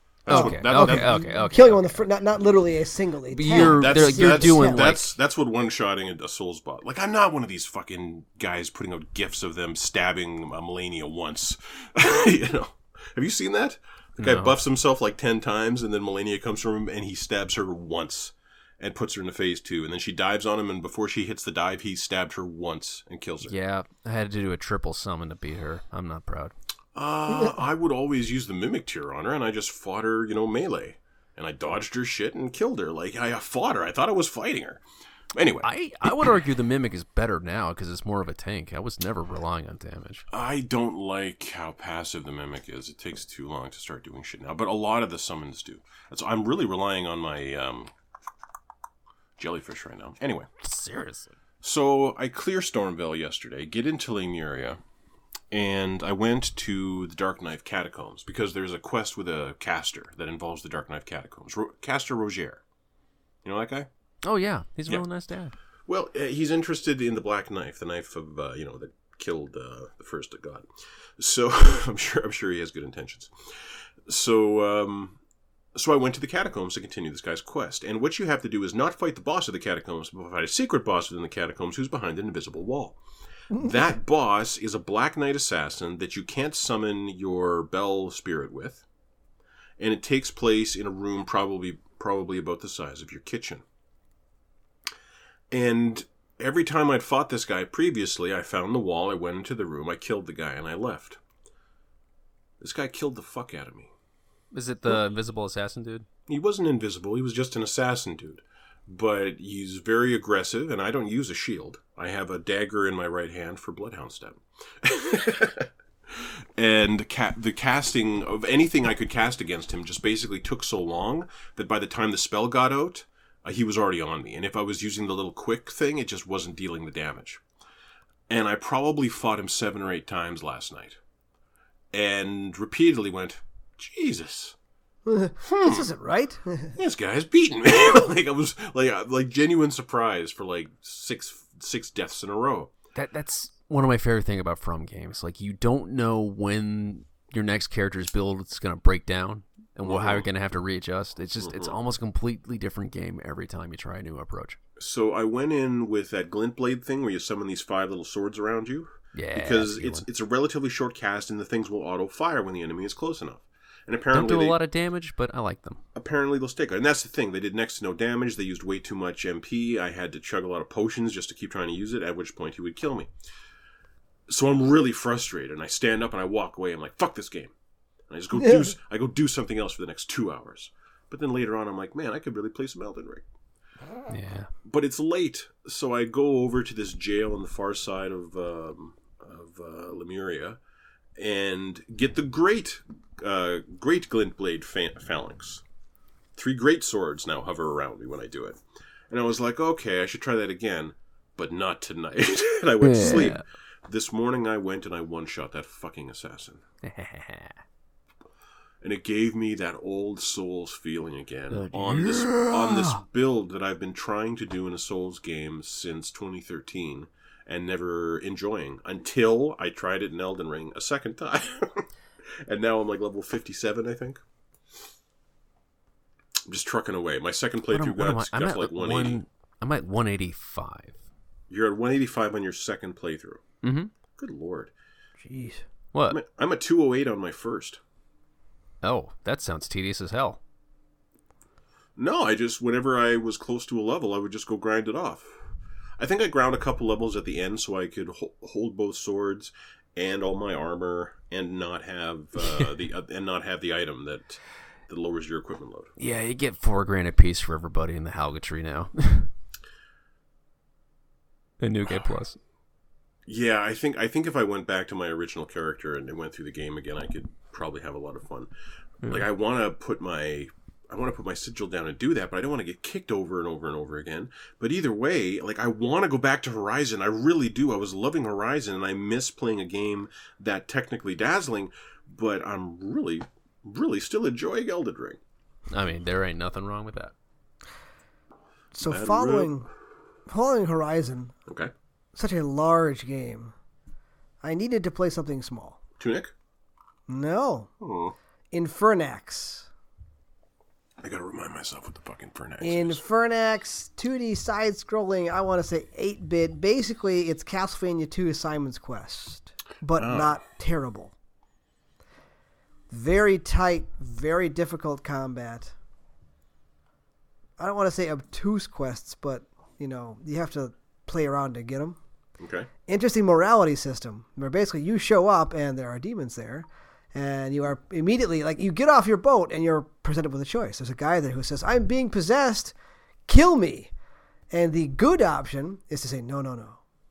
That's easily? Okay, what, that, okay, that- okay, okay, Killing him on the fr- not not literally a single But attack. you're That's, they're like, you're that's, doing like that's that's what one shotting a soul's bot. Like I'm not one of these fucking guys putting out gifs of them stabbing a Melania once. you know, have you seen that? The guy buffs himself like ten times, and then Melania comes from him, and he stabs her once, and puts her into phase two, and then she dives on him, and before she hits the dive, he stabbed her once and kills her. Yeah, I had to do a triple summon to beat her. I'm not proud. Uh, I would always use the mimic tier on her, and I just fought her, you know, melee, and I dodged her shit and killed her. Like I fought her. I thought I was fighting her. Anyway, I, I would argue the mimic is better now because it's more of a tank. I was never relying on damage. I don't like how passive the mimic is. It takes too long to start doing shit now, but a lot of the summons do. That's I'm really relying on my um, jellyfish right now. Anyway, Seriously. so I clear Stormville yesterday, get into Lemuria, and I went to the Dark Knife Catacombs because there's a quest with a caster that involves the Dark Knife Catacombs. Ro- caster Rogier. You know that guy? Oh yeah, he's a Yeah. really nice dad. Well, uh, he's interested in the black knife, the knife of uh, you know that killed uh, the first of God. So I'm sure I'm sure he has good intentions. So um, so I went to the catacombs to continue this guy's quest. And what you have to do is not fight the boss of the catacombs, but fight a secret boss within the catacombs who's behind an invisible wall. that boss is a black knight assassin that you can't summon your bell spirit with, and it takes place in a room probably probably about the size of your kitchen. And every time I'd fought this guy previously, I found the wall, I went into the room, I killed the guy, and I left. This guy killed the fuck out of me. Is it the invisible assassin dude? He wasn't invisible, he was just an assassin dude. But he's very aggressive, and I don't use a shield. I have a dagger in my right hand for Bloodhound Step. and ca- the casting of anything I could cast against him just basically took so long that by the time the spell got out, uh, he was already on me. And if I was using the little quick thing, it just wasn't dealing the damage. And I probably fought him seven or eight times last night. And repeatedly went, Jesus, This isn't right. this guy's beating me. like I was like uh, like genuine surprise for like six six deaths in a row. That that's one of my favorite thing about From games. Like you don't know when your next character's build is going to break down and wh- how you're going to have to readjust. It's just it's almost completely different game every time you try a new approach. So I went in with that glint blade thing where you summon these five little swords around you Yeah, because that's a good it's one. it's a relatively short cast and the things will auto fire when the enemy is close enough. And don't apparently do a they- lot of damage, but I like them. apparently they'll stick. And that's the thing. They did next to no damage. They used way too much MP. I had to chug a lot of potions just to keep trying to use it, at which point he would kill me. So I'm really frustrated, and I stand up and I walk away. I'm like, "Fuck this game," and I just go do s- I go do something else for the next two hours. But then later on, I'm like, "Man, I could really play some Elden Ring." Yeah, But it's late, so I go over to this jail on the far side of um, of uh, Lemuria, and get the great uh, great glintblade fa- phalanx. Three great swords now hover around me when I do it, and I was like, okay, I should try that again, but not tonight. and I went to sleep. Yeah. This morning I went and I one shot that fucking assassin, and it gave me that old Souls feeling again Good. on this on this Ah. build that I've been trying to do in a Souls game since 2013 and never enjoying until I tried it in Elden Ring a second time. and now I'm like level 57, I think. I'm just trucking away. My second What am- playthrough what am got, I- got to like 180. one. I'm at 185. You're at 185 on your second playthrough. Mm-hmm. Good lord. Jeez. What? I'm at, I'm at 208 on my first. Oh, that sounds tedious as hell. No, I just whenever I was close to a level, I would just go grind it off. I think I ground a couple levels at the end so I could ho- hold both swords and all my armor and not have uh, the uh, and not have the item that that lowers your equipment load. Yeah, you get four grand a piece for everybody in the Halga tree now. a new game plus. Yeah, I think I think if I went back to my original character and went through the game again, I could probably have a lot of fun. Like I want to put my I want to put my sigil down and do that, but I don't want to get kicked over and over and over again. But either way, like I want to go back to Horizon. I really do. I was loving Horizon, and I miss playing a game that technically dazzling, but I'm really, really still enjoying Elden Ring. I mean, there ain't nothing wrong with that. So Bad following, following Horizon, Okay, such a large game, I needed to play something small. Tunic. No, Oh, Infernax. I gotta remind myself what the fucking Fernax In is. Fernax, 2D side scrolling, I want to say 8 bit. Basically, it's Castlevania 2 Simon's Quest, but not terrible. Very tight, very difficult combat. I don't want to say obtuse quests, but, you know, you have to play around to get them Okay. interesting morality system where basically you show up and there are demons there and you are immediately like you get off your boat and you're presented with a choice there's a guy there who says i'm being possessed kill me and the good option is to say no no no